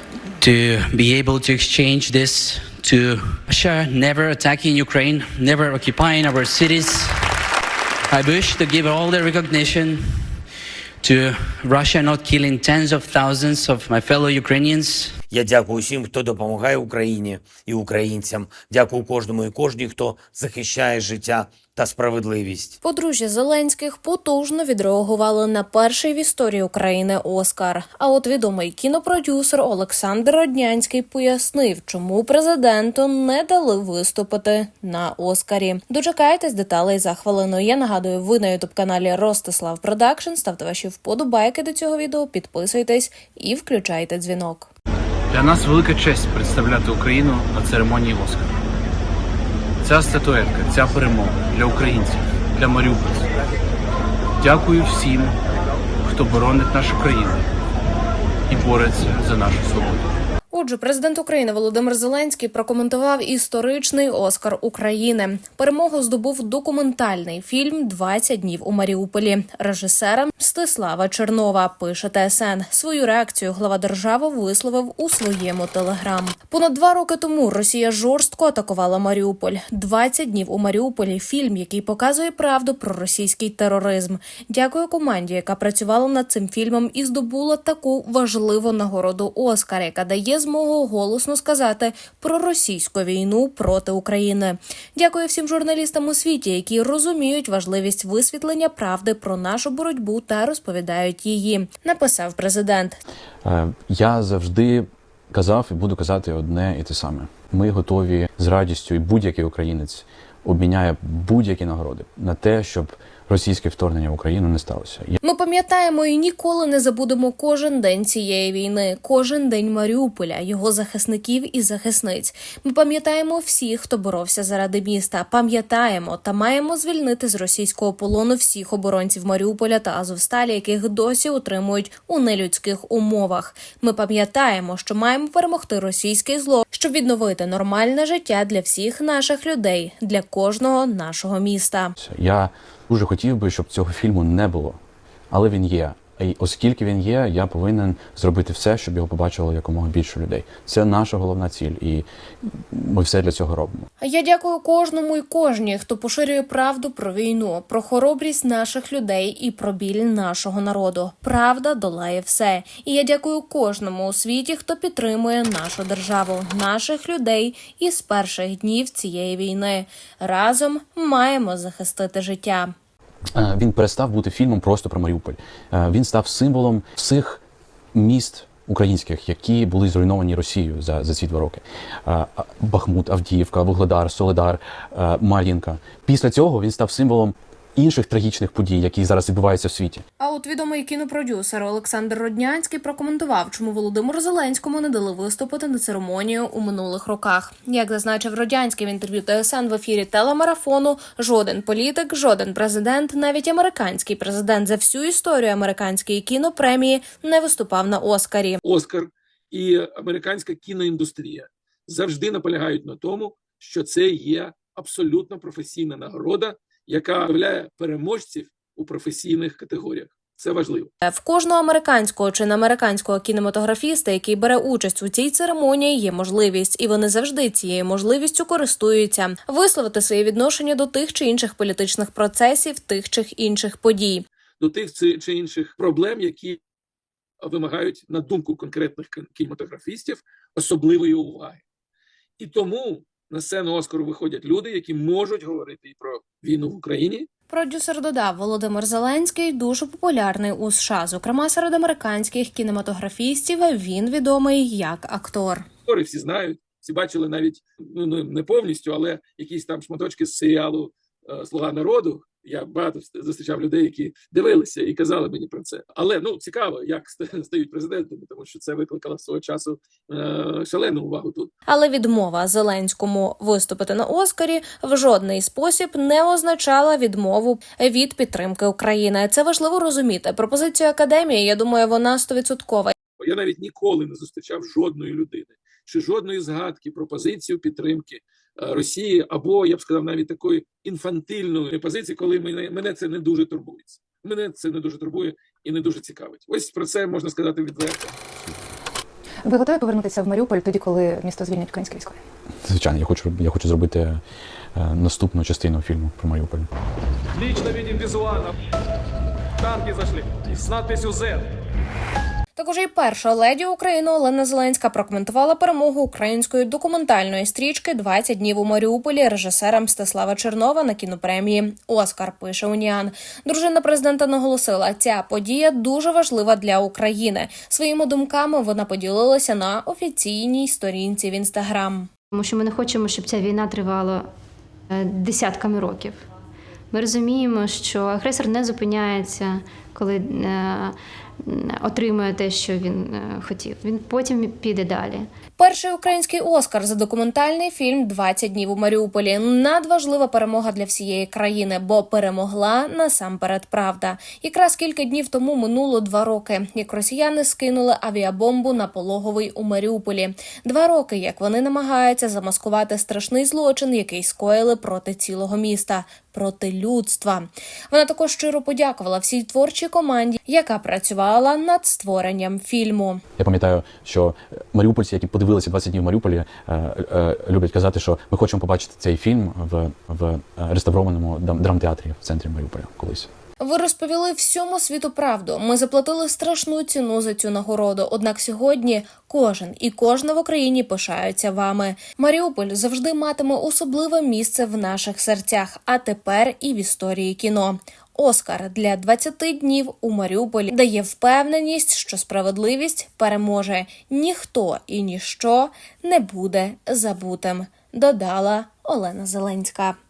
to be able to exchange this to Russia never attacking Ukraine, never occupying our cities. I wish to give all the recognition to Russia not killing tens of thousands of my fellow Ukrainians. Я дякую всім, хто допомагає Україні і українцям. Дякую кожному і кожній, хто захищає життя та справедливість. Подружжя Зеленських потужно відреагували на перший в історії України Оскар. А от відомий кінопродюсер Олександр Роднянський пояснив, чому президенту не дали виступити на Оскарі. Дочекайтесь деталей за хвилину. Я нагадую, ви на ютуб каналі Ростислав Продакшн. Ставте ваші вподобайки до цього відео, підписуйтесь і включайте дзвінок. Для нас велика честь представляти Україну на церемонії Оскар. Ця статуетка, ця перемога для українців, для маріупольців. Дякую всім, хто боронить нашу країну і бореться за нашу свободу. Отже, президент України Володимир Зеленський прокоментував історичний Оскар України. Перемогу здобув документальний фільм «20 днів у Маріуполі. Режисера Мстислава Чернова пише ТСН. Свою реакцію глава держави висловив у своєму телеграм. Понад два роки тому Росія жорстко атакувала Маріуполь. «20 днів у Маріуполі. Фільм, який показує правду про російський тероризм. Дякую команді, яка працювала над цим фільмом і здобула таку важливу нагороду Оскар, яка дає змогу голосно сказати про російську війну проти України. Дякую всім журналістам у світі, які розуміють важливість висвітлення правди про нашу боротьбу та розповідають її. Написав президент. Е, Я завжди казав і буду казати одне і те саме. Ми готові з радістю, і будь-який українець обміняє будь-які нагороди на те, щоб російське вторгнення в Україну не сталося. Ми пам'ятаємо і ніколи не забудемо кожен день цієї війни, кожен день Маріуполя, його захисників і захисниць. Ми пам'ятаємо всіх, хто боровся заради міста. Пам'ятаємо та маємо звільнити з російського полону всіх оборонців Маріуполя та Азовсталі, яких досі утримують у нелюдських умовах. Ми пам'ятаємо, що маємо перемогти російське зло, щоб відновити нормальне життя для всіх наших людей, для кожного нашого міста. Я дуже хотів би, щоб цього фільму не було, але він є. І оскільки він є, я повинен зробити все, щоб його побачило якомога більше людей. Це наша головна ціль, і ми все для цього робимо. Я дякую кожному і кожній, хто поширює правду про війну, про хоробрість наших людей і про біль нашого народу. Правда долає все. І я дякую кожному у світі, хто підтримує нашу державу, наших людей із перших днів цієї війни. Разом маємо захистити життя. Е, він перестав бути фільмом просто про Маріуполь. Е, Він став символом всіх міст українських, які були зруйновані Росією за, за ці два роки. Е, Бахмут, Авдіївка, Вугледар, Соледар, Мар'їнка. Після цього він став символом інших трагічних подій, які зараз відбуваються в світі. А от відомий кінопродюсер Олександр Роднянський прокоментував, чому Володимиру Зеленському не дали виступити на церемонію у минулих роках. Як зазначив Родянський в інтерв'ю ТСН в ефірі телемарафону, жоден політик, жоден президент, навіть американський президент за всю історію американської кінопремії не виступав на Оскарі. Оскар і американська кіноіндустрія завжди наполягають на тому, що це є абсолютно професійна нагорода, яка виявляє переможців у професійних категоріях. Це важливо. В кожного американського чи неамериканського кінематографіста, який бере участь у цій церемонії, є можливість, і вони завжди цією можливістю користуються висловити своє відношення до тих чи інших політичних процесів, тих чи інших подій. До тих чи інших проблем, які вимагають, на думку конкретних кін- кінематографістів, особливої уваги. І тому на сцену Оскару виходять люди, які можуть говорити і про війну в Україні, Продюсер додав, Володимир Зеленський дуже популярний у США, зокрема серед американських кінематографістів. Він відомий як актор. актори всі знають, всі бачили навіть ну не повністю, але якісь там шматочки з серіалу Слуга народу. Я багато зустрічав людей, які дивилися і казали мені про це. Але ну цікаво, як ста- стають президентами, тому що це викликало свого часу е, шалену увагу тут. Але відмова Зеленському виступити на Оскарі в жодний спосіб не означала відмову від підтримки України. Це важливо розуміти. Пропозиція академії, я думаю, вона стовідсоткова. Я навіть ніколи не зустрічав жодної людини чи жодної згадки про позицію підтримки е, Росії, або я б сказав, навіть такої інфантильної позиції, коли мене, мене це не дуже турбується. Мене це не дуже турбує і не дуже цікавить. Ось про це можна сказати відверто. Ви готові повернутися в Маріуполь тоді, коли місто звільнять українські військові? Звичайно, я хочу, я хочу зробити е, наступну частину фільму про Маріуполь. Лично видим визуально. Танки зашли. С надписью Z. Також і перша леді України Олена Зеленська прокоментувала перемогу української документальної стрічки «20 днів у Маріуполі режисера Мстислава Чернова на кінопремії Оскар. Пише Уніан. Дружина президента наголосила, ця подія дуже важлива для України. Своїми думками вона поділилася на офіційній сторінці в інстаграм. Тому що ми не хочемо, щоб ця війна тривала е, десятками років. Ми розуміємо, що агресор не зупиняється, коли е, отримує те, що він е, хотів. Він потім піде далі. Перший український Оскар за документальний фільм «20 днів у Маріуполі. Надважлива перемога для всієї країни, бо перемогла насамперед правда. Якраз кілька днів тому минуло два роки, як росіяни скинули авіабомбу на пологовий у Маріуполі. Два роки, як вони намагаються замаскувати страшний злочин, який скоїли проти цілого міста, проти людства. Вона також щиро подякувала всій творчій команді, яка працювала над створенням фільму. Я пам'ятаю, що маріупольці, які подивилися 20 днів в Маріуполі, е, е, люблять казати, що ми хочемо побачити цей фільм в, в е, реставрованому драмтеатрі в центрі Маріуполя колись. Ви розповіли всьому світу правду. Ми заплатили страшну ціну за цю нагороду. Однак сьогодні кожен і кожна в Україні пишаються вами. Маріуполь завжди матиме особливе місце в наших серцях, а тепер і в історії кіно. Оскар для 20 днів у Маріуполі дає впевненість, що справедливість переможе. Ніхто і ніщо не буде забутим. Додала Олена Зеленська.